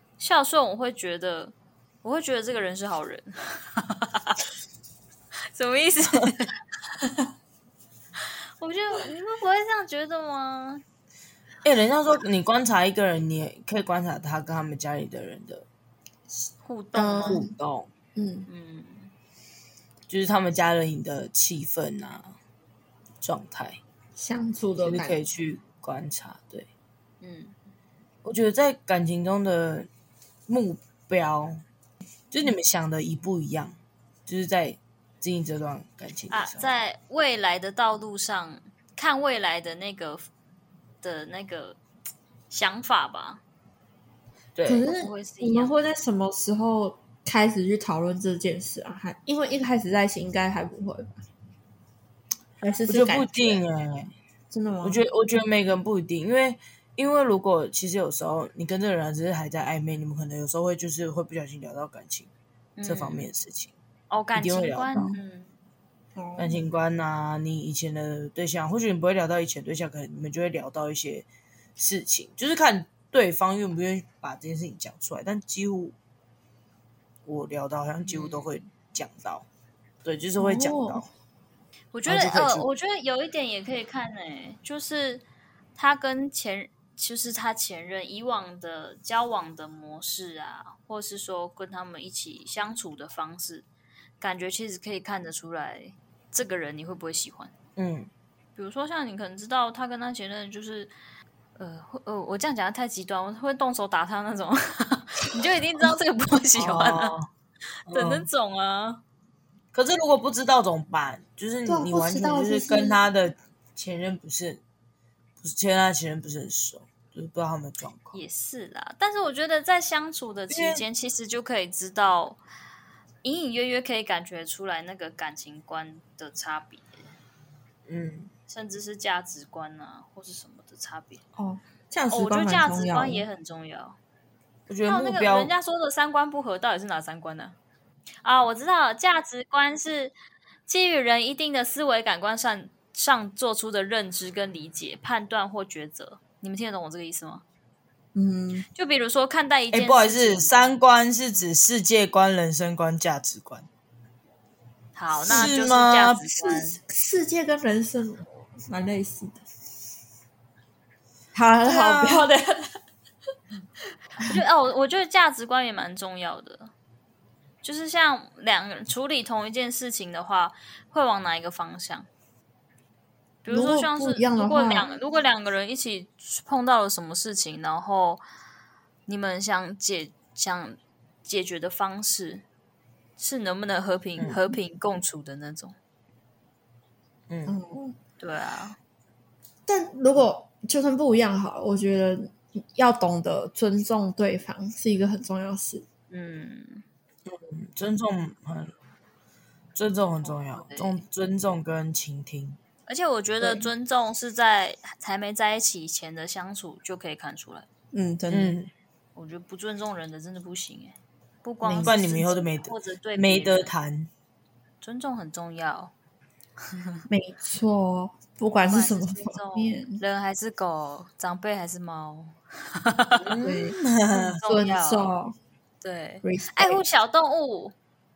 孝顺我会觉得，我会觉得这个人是好人， 什么意思？ 我觉得你们不会这样觉得吗？哎、人家说你观察一个人，你也可以观察他跟他们家里的人的互动吗？互动，嗯，嗯，就是他们家人的气氛啊、状态，相处的就是感可以觉，去观察。对。嗯，我觉得在感情中的目标，就是你们想的一不一样，就是在经营这段感情的啊，时候，在未来的道路上，看嗯未来的那个的那个想法吧。对，可不会是是一你样们会在什么时候开始去讨论这件事啊？还因为一开始在一起应该还不会吧？还是我是觉得感啊不一定哎、真的吗？我觉得我觉得每个人不一定，因为因为如果其实有时候你跟这个人只是还在暧昧，你们可能有时候会就是会不小心聊到感情、这嗯方面的事情，哦，感一定会情聊观到，嗯，哦感情观呐、你以前的对象，或许你不会聊到以前对象，可能你们就会聊到一些事情，就是看对方愿不愿意把这件事情讲出来。但几乎我聊到好像几乎都会讲到，对，就是会讲哦到。我觉然得后就可以呃去，我觉得有一点也可以看诶、就是他跟前，就是他前任以往的交往的模式啊，或是说跟他们一起相处的方式，感觉其实可以看得出来，这个人你会不会喜欢。嗯，比如说像你可能知道他跟他前任就是，呃，会呃，我这样讲得太极端，我会动手打他那种， 你就一定知道这个不会喜欢啊哦的那嗯种啊。可是如果不知道怎么办？就是你,、对啊你不完知全道就就是是跟他的前任不是，不是前他前任不是很熟，就是不知道他们的状况。也是啦，但是我觉得在相处的期因间，其实就可以知道，隐隐约约可以感觉出来那个感情观的差别，嗯，甚至是价值观啊，或是什么的差别。哦，价哦，值我觉观得蛮价值重要的。观也很重要。我觉得还有目那个标、人家说的三观不合，到底是哪三观呢、啊？我知道，价值观是基于人一定的思维感官上上做出的认知跟理解、判断或抉择。你们听得懂我这个意思吗？嗯，就比如说看待一哎、件，不好意思，，三观是指世界观、人生观、价值观。好，那就是是吗价值观。世世界跟人生蛮类似的。好了，对啊好，不要的。我觉得哦，我我觉得价值观也蛮重要的，就是像两个人处理同一件事情的话，会往哪一个方向？比如如说果像不是一样的如果话两如果两个人一起碰到了什么事情，然后你们想解想解决的方式是能不能和平、嗯和平共处的那种？嗯，嗯，对啊， 但如果就算不一样好了，我觉得要懂得尊重对方是一个很重要的事。嗯，尊重很，尊重很重要，对重尊重跟倾听。而且我觉得对尊重是在还没在一起以前的相处就可以看出来。嗯，真嗯，我觉得不尊重人的真的不行哎，不明光白是你们以后都自己没得或者对没别人得谈。尊重很重要，没错，不管不是管什么尊方重面，人还是狗，长辈还是猫，嗯 对，很重尊要。重、哎对， respect 爱护小动物，